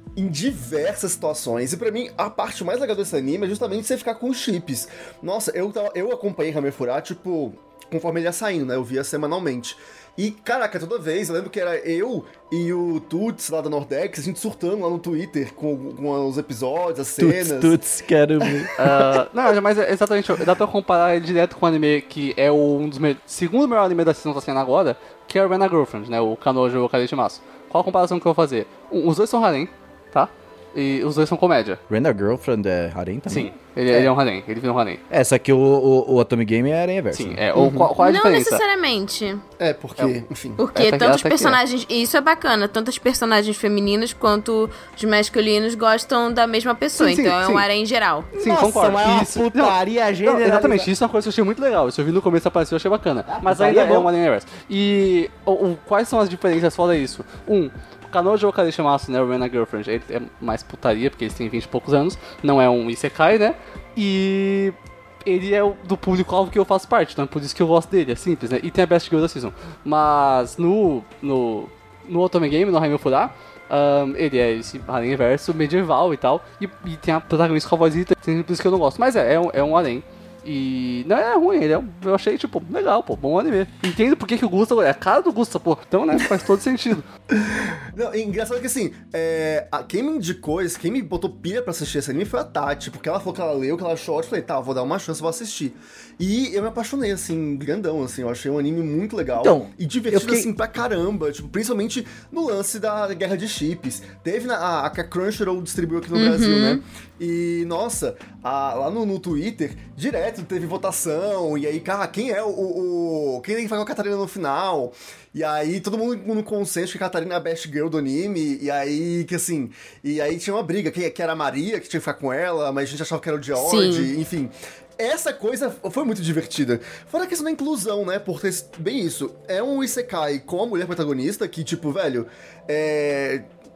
Em diversas situações. E pra mim, a parte mais legal desse anime é justamente você ficar com os chips. Nossa, eu, tava- eu acompanhei Hamefura, tipo, conforme ele ia saindo, né? Eu via semanalmente. E, caraca, toda vez, eu lembro que era eu e o Tuts lá da Nordex, a gente surtando lá no Twitter com, com os episódios, as cenas. Tuts, tuts, quero ver. Ah, não, mas é exatamente, dá pra comparar ele direto com o anime que é o- um dos me... segundo melhor anime da season que tá sendo agora, que é o Rena Girlfriend, né? O Kanojo Karishimasu. Qual a comparação que eu vou fazer? Um, Os dois são harem, tá? E os dois são comédia. Render Girlfriend é harem também? Sim, ele é, ele é um harem, ele vira um harem. É, só que o, o, o Atomic Game é aranha verso. Sim, é. O, qual, qual é a não diferença? necessariamente. É, porque, enfim. Porque Essa aqui- tantos é. personagens. E isso é bacana, tanto as personagens femininas quanto os masculinos gostam da mesma pessoa. Sim, sim, então é sim. um harém geral. Sim, Nossa, concordo. mas é uma Isso- putaria não, generalizada. exatamente, isso é uma coisa que eu achei muito legal. Isso eu vi no começo apareceu, eu achei bacana. Mas isso aí ainda é é, bom. um anime reverso. E o, o- quais são as diferenças fora isso? Um, Kanojo Karishimasu, né, o Rena Girlfriend, ele é mais putaria, porque eles têm 20 e poucos anos, não é um Isekai, né? E ele é do público-alvo que eu faço parte, então é por isso que eu gosto dele, é simples, né? E tem a Best Girl da Season. Mas no, no, no Otome Game, no Raimel Fura, ahn, ele é esse harém verso medieval e tal, e, e tem a protagonista com a vozita, por isso que eu não gosto. Mas é, é um, é um harém. E não é ruim, ele é, eu achei, tipo, legal, pô, bom anime. Entendo porque que o Gusta é a cara do Gusta, pô. Então, né, faz todo sentido. Não, engraçado que assim, é, a- quem me indicou, quem me botou pilha pra assistir esse anime foi a Tati, porque ela falou que ela leu, que ela achou, eu falei, tá, vou dar uma chance, vou assistir. E eu me apaixonei, assim, grandão, assim, eu achei um anime muito legal. Então, e divertido, fiquei- assim, pra caramba, tipo, principalmente no lance da guerra de chips. Teve na, a, a que Crunchyroll distribuiu aqui no Brasil, né? E, nossa, a- lá no, no Twitter, direto teve votação, e aí, cara, quem é o. o, o- quem tem que fazer a Catarina no final? E aí, todo mundo no consenso que a Catarina é a best girl do anime, e aí, que assim. E aí tinha uma briga, quem que era a Maria, que tinha que ficar com ela, mas a gente achava que era o George, Sim. enfim. Essa coisa foi muito divertida. Fora a questão da inclusão, né? Por ter bem isso. É um Isekai com a mulher protagonista que, tipo, velho, é.